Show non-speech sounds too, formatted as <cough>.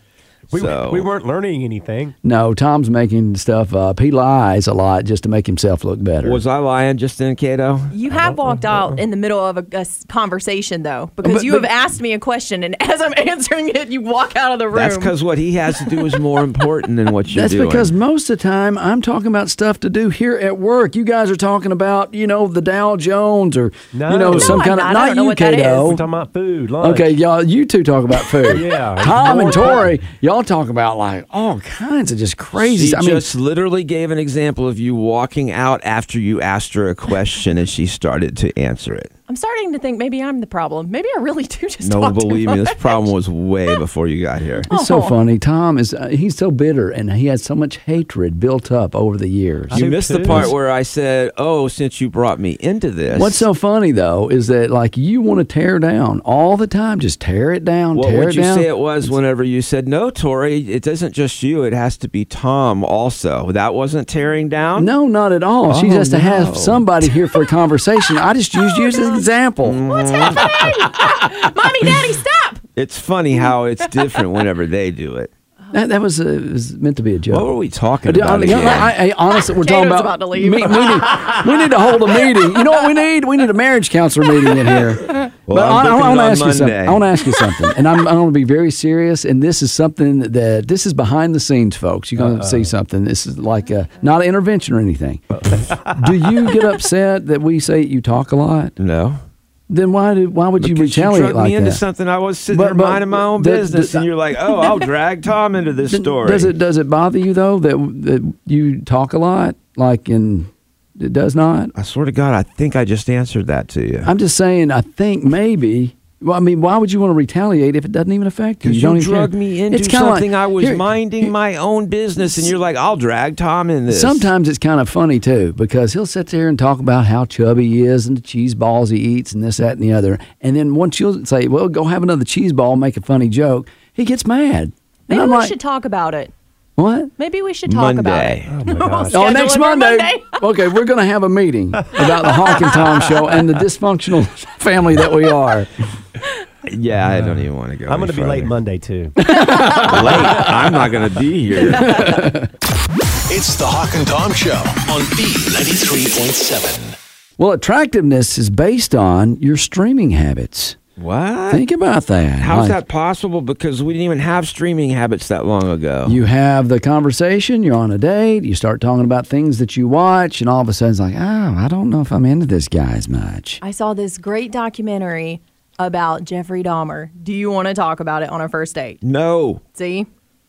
We, so we weren't learning anything. No, Tom's making stuff up. He lies a lot just to make himself look better. was I lying just then, Cato? You have walked out in the middle of a, a s- conversation, though, because But- you but- have asked me a question, and as I'm <laughs> answering it, you walk out of the room. That's because what he has to do is more important than what you're That's doing. because most of the time I'm talking about stuff to do here at work. You guys are talking about, you know, the Dow Jones or No. you know No, some I'm kind of not. I not don't know you, what that Kato. We're talking about food, lunch. Okay, y'all, you two talk about food. Yeah. Tom and Tori, y'all talk about like all kinds of just crazy. She I mean, just literally gave an example of you walking out after you asked her a question and she started to <laughs> answer it. I'm starting to think maybe I'm the problem. Maybe I really do just No, talk too believe me, this much. problem was way before you got here. it's so funny. Tom is uh, he's so bitter and he has so much hatred built up over the years. You missed the too. part where I said, "Oh, since you brought me into this, What's so funny though is that like you want to tear down all the time. Just tear it down. What tear would it you down. say it was whenever you said no, Tori? It isn't just you; it has to be Tom also. That wasn't tearing down. No, not at all. she Oh, has to no. have somebody here <laughs> for a conversation. I just used you as an example. Mm. What's <laughs> happening? Mommy, daddy, stop. It's funny how it's different whenever they do it. That, that was, uh was meant to be a joke. What were we talking Uh, about? yeah, again? I, I, honestly, we're talking Kato's about, about to leave. me- we, need, we need to hold a meeting. You know what we need? We need a marriage counselor meeting in <laughs> here. Well, but I'm I, booking I, want to it on ask you something. Monday. I want to ask you something, and I'm, I'm going to be very serious. And this is something that this is behind the scenes, folks. You're going to see something. This is like a, not an intervention or anything. Do you get upset that we say you talk a lot? no. Then why do why would you Because retaliate drugged like me into that? something. I was sitting But- there but minding my own the- the- business, and you're like, "Oh, <laughs> I'll drag Tom into this story." Does it does it bother you though that that you talk a lot? Like in it does not. I swear to God, I think I just answered that to you. I'm just saying. I think maybe. Well, I mean, why would you want to retaliate if it doesn't even affect you? Because you, don't even care. drug me into It's kinda like- something I was here- minding my own business, and you're like, "I'll drag Tom in this." Sometimes it's kind of funny too because he'll sit there and talk about how chubby he is and the cheese balls he eats and this, that, and the other. And then once you'll say, "Well, go have another cheese ball," make a funny joke, he gets mad. and Maybe I'm we like, should talk about it. what? Maybe we should talk Monday. about <laughs> it. Oh, Schedule next it for Monday. <laughs> okay, we're going to have a meeting about the Hawk and Tom show and the dysfunctional <laughs> family that we are. yeah, I don't even want to go. I'm going to to be late Monday, too. Late? I'm not going <laughs> to be here. It's the Hawk and Tom Show on B93.7. Well, attractiveness is based on your streaming habits. what? Think about that. How's Like, that possible? Because we didn't even have streaming habits that long ago. You have the conversation, you're on a date, you start talking about things that you watch, and all of a sudden it's like, oh, I don't know if I'm into this guy as <laughs> much. I saw this great documentary about Jeffrey Dahmer. Do you want to talk about it on a first date? no. See?